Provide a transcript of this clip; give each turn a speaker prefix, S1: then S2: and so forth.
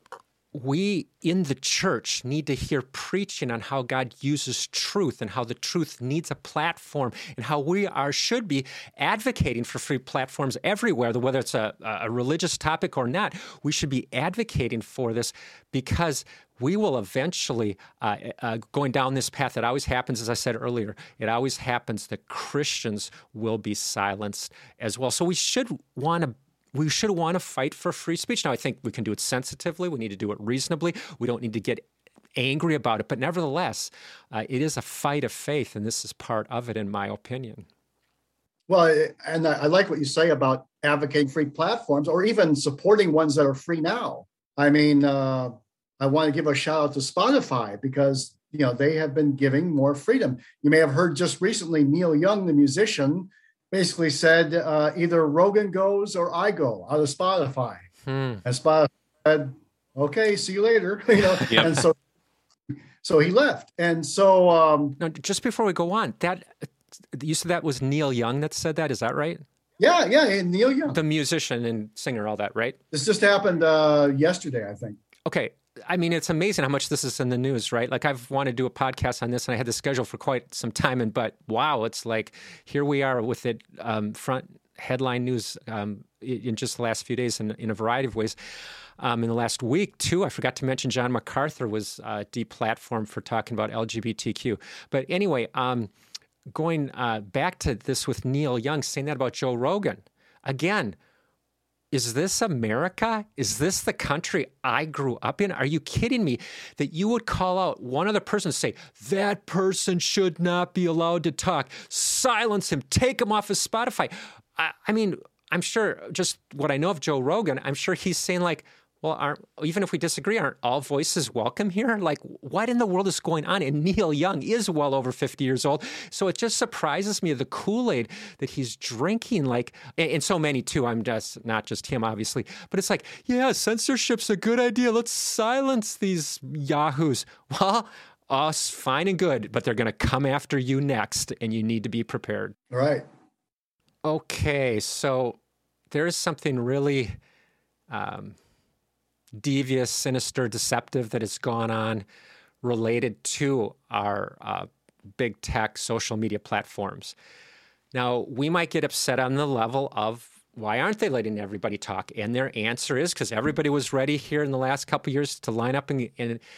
S1: we in the church need to hear preaching on how God uses truth and how the truth needs a platform and how we are should be advocating for free platforms everywhere, whether it's a, a religious topic or not. We should be advocating for this because we will eventually, uh, uh, going down this path, it always happens, as I said earlier, it always happens that Christians will be silenced as well. So we should want to we should want to fight for free speech. Now, I think we can do it sensitively. We need to do it reasonably. We don't need to get angry about it. But nevertheless, uh, it is a fight of faith, and this is part of it, in my opinion.
S2: Well, and I like what you say about advocating free platforms or even supporting ones that are free now. I mean, uh, I want to give a shout out to Spotify because you know they have been giving more freedom. You may have heard just recently Neil Young, the musician, basically said uh, either Rogan goes or I go out of Spotify. Hmm. And Spotify said, "Okay, see you later." you know, yep. and so so he left. And so um,
S1: now, just before we go on, that you said that was Neil Young that said that. Is that right?
S2: Yeah, yeah, and Neil Young,
S1: the musician and singer, all that, right?
S2: This just happened uh, yesterday, I think.
S1: Okay, I mean, it's amazing how much this is in the news, right? Like I've wanted to do a podcast on this, and I had the schedule for quite some time, and but wow, it's like here we are with it um, front headline news um, in just the last few days in, in a variety of ways. Um, in the last week, too, I forgot to mention John MacArthur was uh, deplatformed for talking about LGBTQ. But anyway, um, going uh, back to this with Neil Young saying that about Joe Rogan again is this America? Is this the country I grew up in? Are you kidding me that you would call out one other person and say, that person should not be allowed to talk? Silence him, take him off of Spotify. I, I mean, I'm sure just what I know of Joe Rogan, I'm sure he's saying, like, well, aren't even if we disagree, aren't all voices welcome here? Like, what in the world is going on? And Neil Young is well over 50 years old. So it just surprises me the Kool Aid that he's drinking, like, and so many too. I'm just not just him, obviously, but it's like, yeah, censorship's a good idea. Let's silence these yahoos. Well, us, fine and good, but they're going to come after you next, and you need to be prepared.
S2: Right.
S1: Okay. So there is something really. Um, devious, sinister, deceptive that has gone on related to our uh, big tech social media platforms. Now, we might get upset on the level of why aren't they letting everybody talk? And their answer is because everybody was ready here in the last couple years to line up and, and,